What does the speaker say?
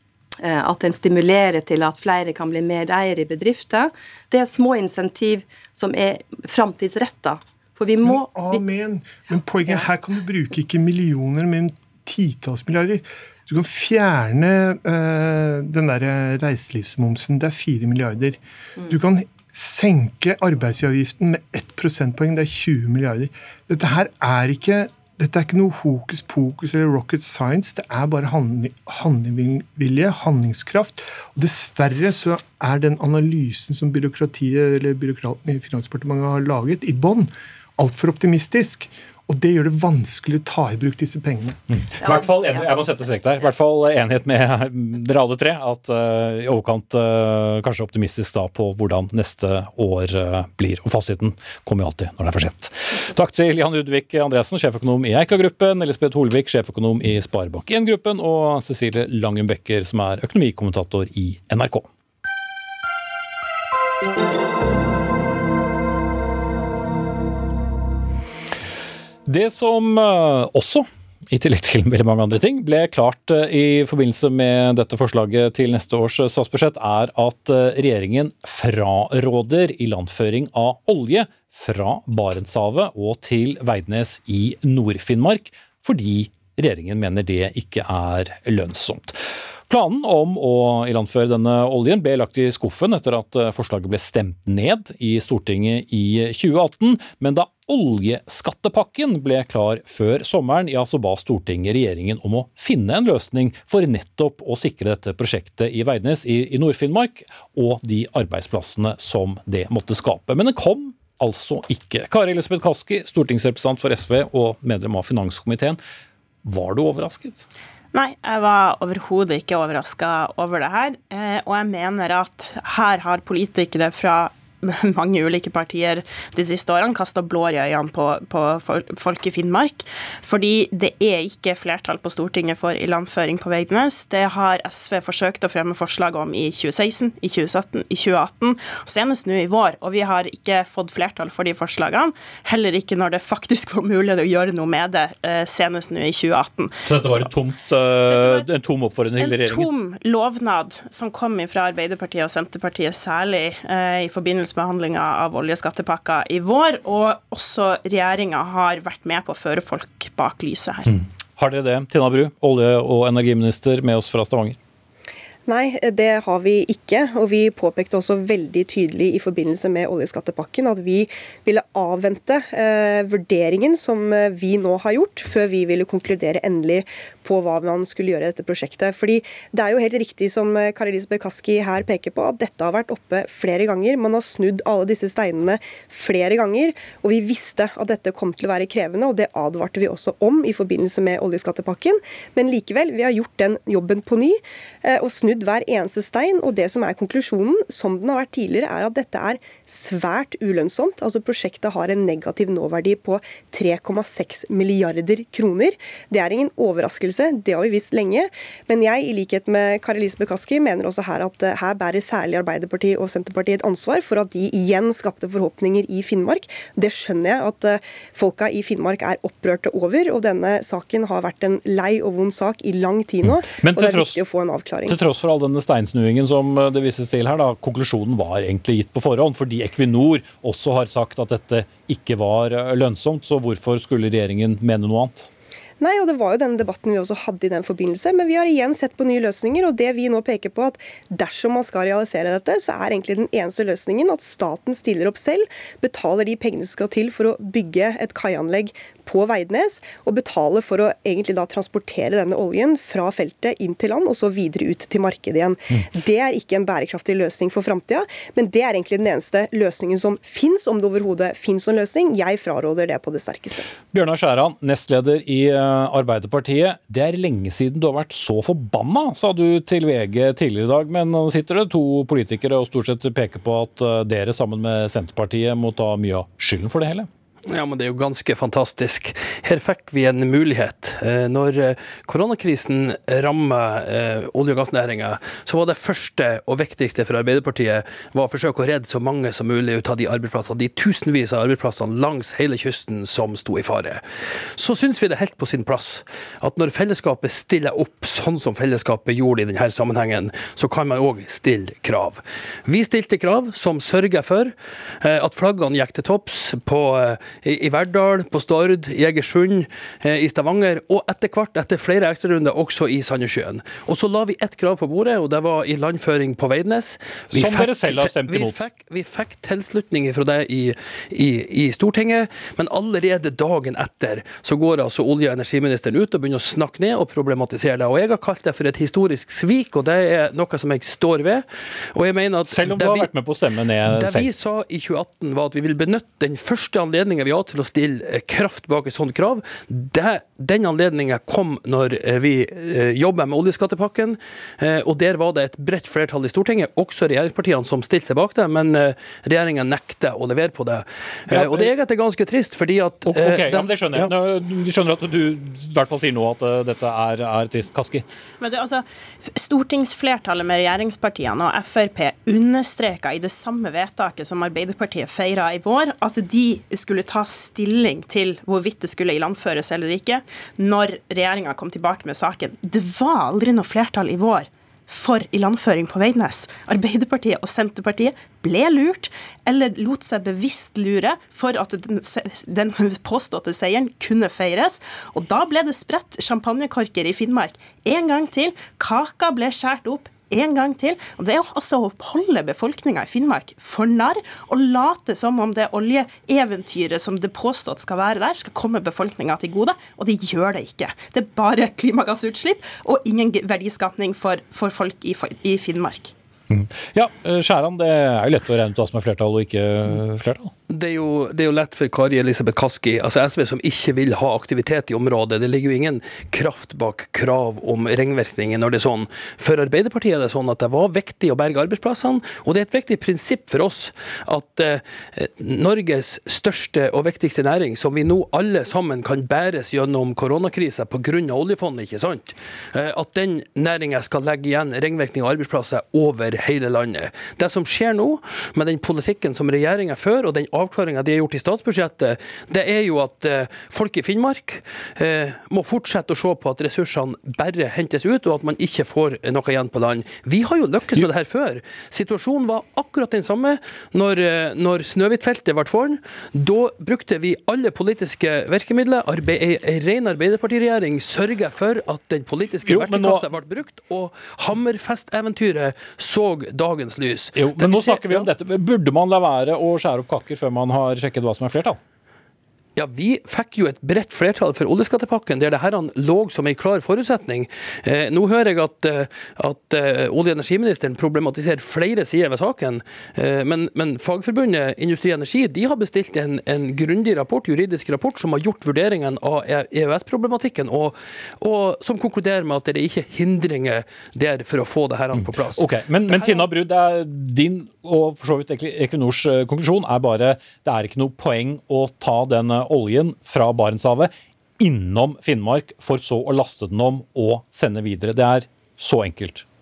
at en stimulerer til at flere kan bli medeiere i bedrifter. Det er små insentiv som er framtidsretta. For vi må men, Amen. Men poenget her kan du bruke ikke millioner, men titalls milliarder. Du kan fjerne uh, den der reiselivsmomsen. Det er fire milliarder. Mm. Du kan senke arbeidsgiveravgiften med ett prosentpoeng. Det er 20 milliarder. Dette her er ikke dette er ikke noe hokus pokus eller rocket science. Det er bare handlingsvilje, handlingskraft. Og dessverre så er den analysen som byråkratiet eller byråkratene i Finansdepartementet har laget, i bånn altfor optimistisk. Og det gjør det vanskelig å ta i bruk disse pengene. Mm. I hvert fall, Jeg må sette strek der. I hvert fall enighet med dere alle tre. At uh, i overkant uh, kanskje optimistisk da på hvordan neste år uh, blir. Og fasiten kommer jo alltid når det er for sent. Takk til Jan Udvik Andresen, sjeføkonom i Eika-gruppen, Elisabeth Holvik, sjeføkonom i Sparebank1-gruppen, og Cecilie Langen Becker, som er økonomikommentator i NRK. Det som eh, også i tillegg til veldig mange andre ting, ble klart eh, i forbindelse med dette forslaget til neste års eh, statsbudsjett, er at regjeringen fraråder ilandføring av olje fra Barentshavet og til Veidnes i Nord-Finnmark, fordi regjeringen mener det ikke er lønnsomt. Planen om å ilandføre denne oljen ble lagt i skuffen etter at forslaget ble stemt ned i Stortinget i 2018, men da oljeskattepakken ble klar før sommeren, ja, så ba Stortinget regjeringen om å finne en løsning for nettopp å sikre dette prosjektet i Veidnes i, i Nord-Finnmark, og de arbeidsplassene som det måtte skape. Men det kom altså ikke. Kari Elisabeth Kaski, stortingsrepresentant for SV og medlem av finanskomiteen. Var du overrasket? Nei, jeg var overhodet ikke overraska over det her. Eh, og jeg mener at her har politikere fra mange ulike partier de siste årene kasta blår i øynene på, på, folk i Finnmark. Fordi det er ikke flertall på Stortinget for ilandføring på Veidnes. Det har SV forsøkt å fremme forslag om i 2016, i 2017, i 2018, senest nå i vår. Og vi har ikke fått flertall for de forslagene. Heller ikke når det faktisk var mulig å gjøre noe med det, eh, senest nå i 2018. Så dette var, tomt, uh, en tom oppfordring til regjeringen? En tom lovnad som kom fra Arbeiderpartiet og Senterpartiet, særlig uh, i forbindelse behandlinga av oljeskattepakka i vår, og også regjeringa har vært med på å føre folk bak lyset her. Mm. Har dere det, Tina Bru, olje- og energiminister med oss fra Stavanger? Nei, det har vi ikke. Og vi påpekte også veldig tydelig i forbindelse med oljeskattepakken at vi ville avvente eh, vurderingen som vi nå har gjort, før vi ville konkludere endelig på hva man skulle gjøre i dette prosjektet. Fordi det er jo helt riktig som eh, Kari Elisabeth Kaski her peker på, at dette har vært oppe flere ganger. Man har snudd alle disse steinene flere ganger, og vi visste at dette kom til å være krevende, og det advarte vi også om i forbindelse med oljeskattepakken. Men likevel, vi har gjort den jobben på ny eh, og snudd hver eneste stein. Og det som er konklusjonen, som den har vært tidligere, er at dette er svært ulønnsomt. Altså Prosjektet har en negativ nåverdi på 3,6 milliarder kroner. Det er ingen overraskelse, det har vi visst lenge. Men jeg, i likhet med Kari Elisabeth Kaski, mener også her at eh, her bærer særlig Arbeiderpartiet og Senterpartiet et ansvar for at de igjen skapte forhåpninger i Finnmark. Det skjønner jeg at eh, folka i Finnmark er opprørte over, og denne saken har vært en lei og vond sak i lang tid nå. Men og det er tross, viktig å få en avklaring. Til tross for all denne steinsnuingen som eh, det vises til her, da, konklusjonen var egentlig gitt på forhånd. fordi Equinor også har sagt at dette ikke var eh, lønnsomt. Så hvorfor skulle regjeringen mene noe annet? Nei, og Det var jo denne debatten vi også hadde i den forbindelse. Men vi har igjen sett på nye løsninger. og det vi nå peker på at Dersom man skal realisere dette, så er egentlig den eneste løsningen at staten stiller opp selv, betaler de pengene som skal til for å bygge et kaianlegg på Veidnes og betale for å egentlig da transportere denne oljen fra feltet inn til land og så videre ut til markedet igjen. Mm. Det er ikke en bærekraftig løsning for framtida, men det er egentlig den eneste løsningen som fins, om det overhodet fins noen løsning. Jeg fraråder det på det sterkeste. Bjørnar Skjæran, nestleder i eh, Arbeiderpartiet. Det er lenge siden du har vært så forbanna, sa du til VG tidligere i dag. Men nå sitter det to politikere og stort sett peker på at eh, dere sammen med Senterpartiet må ta mye av skylden for det hele. Ja, men Det er jo ganske fantastisk. Her fikk vi en mulighet. Eh, når eh, koronakrisen rammet eh, olje- og gassnæringa, så var det første og viktigste for Arbeiderpartiet var å forsøke å redde så mange som mulig ut av de arbeidsplassene, de tusenvis av arbeidsplassene langs hele kysten som sto i fare. Så syns vi det er helt på sin plass at når fellesskapet stiller opp sånn som fellesskapet gjorde i denne sammenhengen, så kan man òg stille krav. Vi stilte krav som sørger for at flaggene gikk til topps på i, Verdal, på Stord, i Egersund, eh, i Stavanger, og etter hvert, etter flere ekstrarunder, også i Sandnessjøen. Og så la vi ett krav på bordet, og det var i landføring på Veidnes. Vi Som fikk, dere selv har stemt imot. Vi fikk, vi fikk tilslutning fra det i, i, i, Stortinget, men allerede dagen etter så går altså olje- og energiministeren ut og begynner å snakke ned og problematisere det. Og jeg har kalt det for et historisk svik, og det er noe som jeg står ved. Og jeg mener at Selv om du har vi, vært med på å stemme ned selv? Det vi sa i 2018 var at vi vil benytte den første anledningen takker vi ja til å stille kraft bak et sånt krav. Det, den anledningen kom når vi jobber med oljeskattepakken, og der var det et bredt flertall i Stortinget, også regjeringspartiene, som stilte seg bak det, men regjeringa nekter å levere på det. Og det er egentlig ganske trist, fordi at Ok, ja, men det skjønner jeg. Ja. Du skjønner at du i hvert fall sier nå at dette er, er trist. Kaski? Men det, altså, Stortingsflertallet med regjeringspartiene og Frp understreka i det samme vedtaket som Arbeiderpartiet feira i vår, at de skulle ta stilling til hvorvidt det skulle ilandføres eller ikke, når regjeringa kom tilbake med saken. Det var aldri noe flertall i vår for ilandføring på Veidnes. Arbeiderpartiet og Senterpartiet ble lurt, eller lot seg bevisst lure for at den, den påståtte seieren kunne feires. Og da ble det spredt champagnekorker i Finnmark en gang til. Kaka ble skåret opp en gang til. Og Det er altså å holde befolkninga i Finnmark for narr og late som om det oljeeventyret som det påstått skal være der, skal komme befolkninga til gode, og det gjør det ikke. Det er bare klimagassutslipp og ingen verdiskapning for, for folk i, i Finnmark. Mm. Ja, Skjæran, det er jo lett å regne ut hva som er flertall og ikke flertall? det er, jo, det er jo lett for Kari Elisabeth Kaski, altså SV, som ikke vil ha aktivitet i området. Det ligger jo ingen kraft bak krav om ringvirkninger når det er sånn. For Arbeiderpartiet er det sånn at det var viktig å berge arbeidsplassene, og det er et viktig prinsipp for oss at eh, Norges største og viktigste næring, som vi nå alle sammen kan bæres gjennom koronakrisa pga. oljefondet, ikke sant, eh, at den næringa skal legge igjen ringvirkninger og arbeidsplasser over hele landet. Det som skjer nå, med den politikken som regjeringa fører, og den avklaringa de har gjort i statsbudsjettet, det er jo at eh, folk i Finnmark eh, må fortsette å se på at ressursene bare hentes ut, og at man ikke får noe igjen på land. Vi har jo lykkes med det her før. Situasjonen var akkurat den samme når, eh, når Snøhvitfeltet ble foran. Da brukte vi alle politiske virkemidler. Arbeid, en ren Arbeiderpartiregjering sørger for at den politiske verktøykassa ble brukt, og Hammerfest-eventyret så dagens lys. Jo, men nå snakker vi om dette. Burde man la være å skjære opp kaker før man har sjekket hva som er flertall? Ja, Vi fikk jo et bredt flertall for oljeskattepakken, der det her lå som en klar forutsetning. Eh, nå hører jeg at, eh, at eh, olje- og energiministeren problematiserer flere sider ved saken. Eh, men, men, Fagforbundet Industri og Energi de har bestilt en, en grundig rapport, juridisk rapport som har gjort vurderingen av EØS-problematikken, og, og, som konkluderer med at det er ikke hindringer der for å få det her på plass. Ok, Men, men Tina Brud, din og for så vidt Equinors eh, konklusjon er bare det er ikke noe poeng å ta den oljen fra Barentshavet innom Finnmark, for så å laste den om og sende videre. Det er så enkelt.